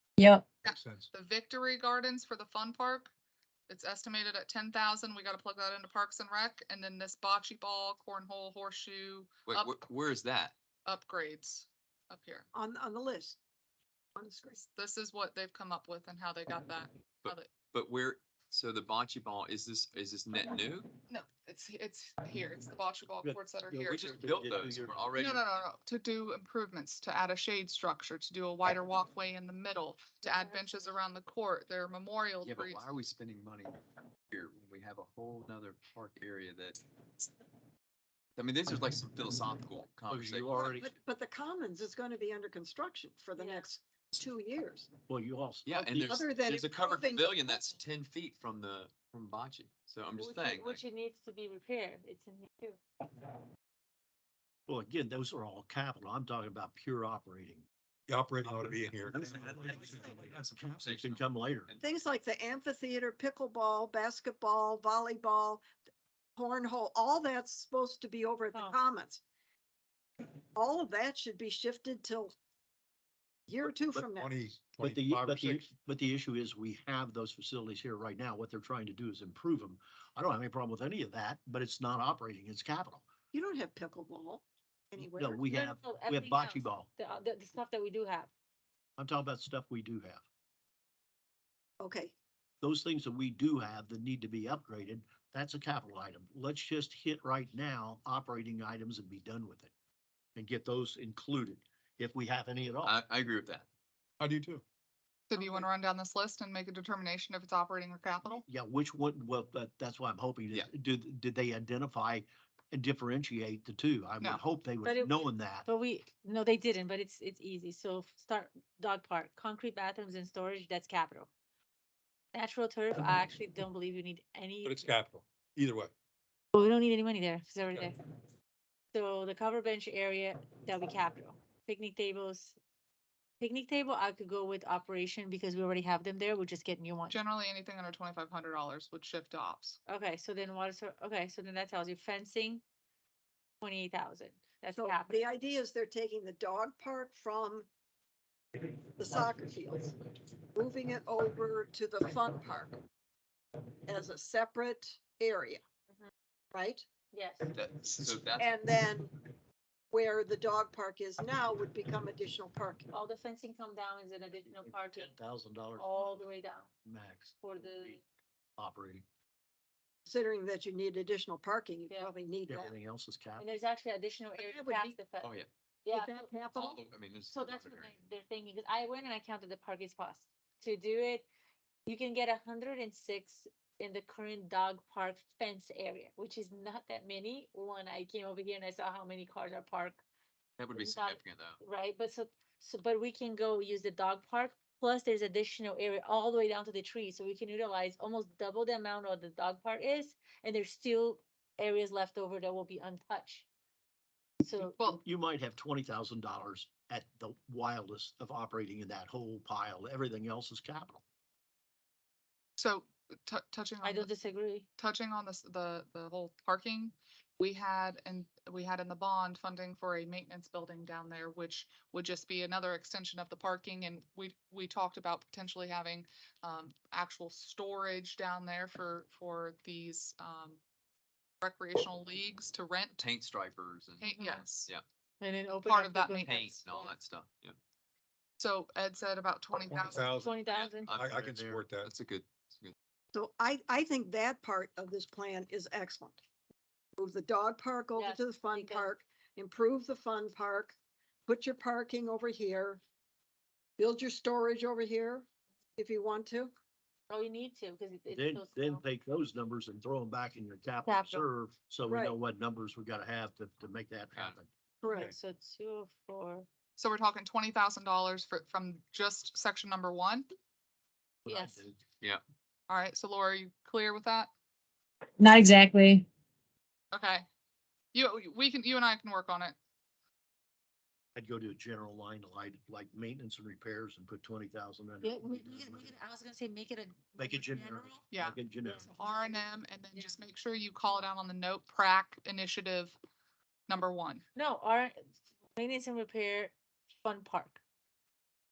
Yep. Makes sense. The Victory Gardens for the fun park, it's estimated at ten thousand. We gotta plug that into Parks and Rec. And then this bocce ball, cornhole, horseshoe Wait, Up. wh- where is that? upgrades up here. on, on the list. On the screen. This is what they've come up with and how they got that. how they- But where, so the bocce ball, is this, is this net new? No, it's, it's here. It's the bocce ball Yeah, courts that are yeah, here. We Sure, to- sure, just built yeah, those, you're- and we're already. No, no, no, no, to do improvements, to add a shade structure, to do a wider walkway in the middle, to add benches around the court, there are memorial Yeah, but trees. why are we spending money here when we have a whole nother park area that? I mean, these are like some philosophical Oh, conversation. you already, But, but the Commons is going to be under construction for the Yeah. next two years. well, you also. oh, Yeah, and there's, Other than there's a covered improving the pavilion that's ten feet from the, from bocce, so I'm just Which it- saying. like, Which it needs to be repaired, it's in here too. Well, again, those are all capital. I'm talking about pure operating. The operating ought to be in here. They can come later. Things like the amphitheater, pickleball, basketball, volleyball, cornhole, all that's supposed to be over at the Oh. Commons. All of that should be shifted till year or two from now. Twenty, But the, twenty-five or but the, six. but the issue is we have those facilities here right now. What they're trying to do is improve them. I don't have any problem with any of that, but it's not operating. It's capital. You don't have pickleball anywhere. No, we No, no, have, no, we have everything bocce else. ball. The, uh, the, the stuff that we do have. I'm talking about stuff we do have. Okay, Those things that we do have that need to be upgraded, that's a capital item. Let's just hit right now operating items and be done with it. And get those included if we have any at all. I, I agree with that. I do too. So do you wanna run down this list and make a determination if it's operating or capital? Yeah, which one, well, that, that's why I'm hoping, Yeah. is, did, did they identify and differentiate the two? I would No. hope they But would, it- knowing that. But we, no, they didn't, but it's, it's easy. So start dog park, concrete bathrooms and storage, that's capital. Natural turf, I actually don't believe you need any, But it's capital, either way. well, we don't need any money there, it's already Okay. there. So the cover bench area, that'll be capital. Picnic tables. Picnic table, I could go with operation because we already have them there. We'll just get new ones. Generally, anything under twenty-five hundred dollars would shift to ops. Okay, so then what is, her- okay, so then that tells you fencing, twenty-eight thousand, that's so capital. the idea is they're taking the dog park from the soccer fields, moving it over to the fun park as a separate area, Mhm. right? Yes. That, so that's, And then where the dog park is now would become additional parking. All the fencing come down is an additional parking, Ten thousand dollars all the way down max for the, operating, Considering that you need additional parking, you Yeah. probably need that. everything else is and capital. there's actually additional area that would be- past the oh, fence. yeah. Yeah, Is that all capital? the- I mean, this. is so a that's what covered area. they- they're thinking, because I went and I counted the parking spots. To do it, you can get a hundred and six in the current dog park fence area, which is not that many. When I came over here and I saw how many cars are parked That would be it's not- significant though. Right, but so, so, but we can go use the dog park, plus there's additional area all the way down to the tree, so we can utilize almost double the amount of the dog park is, and there's still areas left over that will be untouched. So, Well, You might have twenty thousand dollars at the wildest of operating in that whole pile. Everything else is capital. so tou- touching on. I the- don't disagree. touching on this, the, the whole parking, we had, and we had in the bond funding for a maintenance building down there, which would just be another extension of the parking, and we, we talked about potentially having, um, actual storage down there for, for these, um, recreational leagues to rent. Taint stripers and Hey, Mhm. Yes. Yeah. And then open. Part of that paint maintenance. and all that stuff, yeah. So Ed said about twenty thousand. Thousand. Twenty thousand, I, I'm- I can support that. That's a good, that's a good. So I, I think that part of this plan is excellent. Move the dog park over Yes, to the fun because- park, improve the fun park, put your parking over here, build your storage over here if you want to. oh, you need to, because it's. Then, so then small. take those numbers and throw them back in your capital Capital. reserve, so we Right. know what numbers we gotta have to, to make that happen. Okay, So two, four, So we're talking twenty thousand dollars for, from just section number one. What I Yes. did. All right, so Laura, are you clear with that? Not exactly. Okay. You, we can, you and I can work on it. I'd go to a general line like, like maintenance and repairs and put twenty thousand under. yeah, make it, make it, I was gonna say, make it a. Make it number generic. Yeah. Like a generic. R and M, and then Yeah. just make sure you call it out on the note, PrAC initiative number one. No, our maintenance and repair fun park.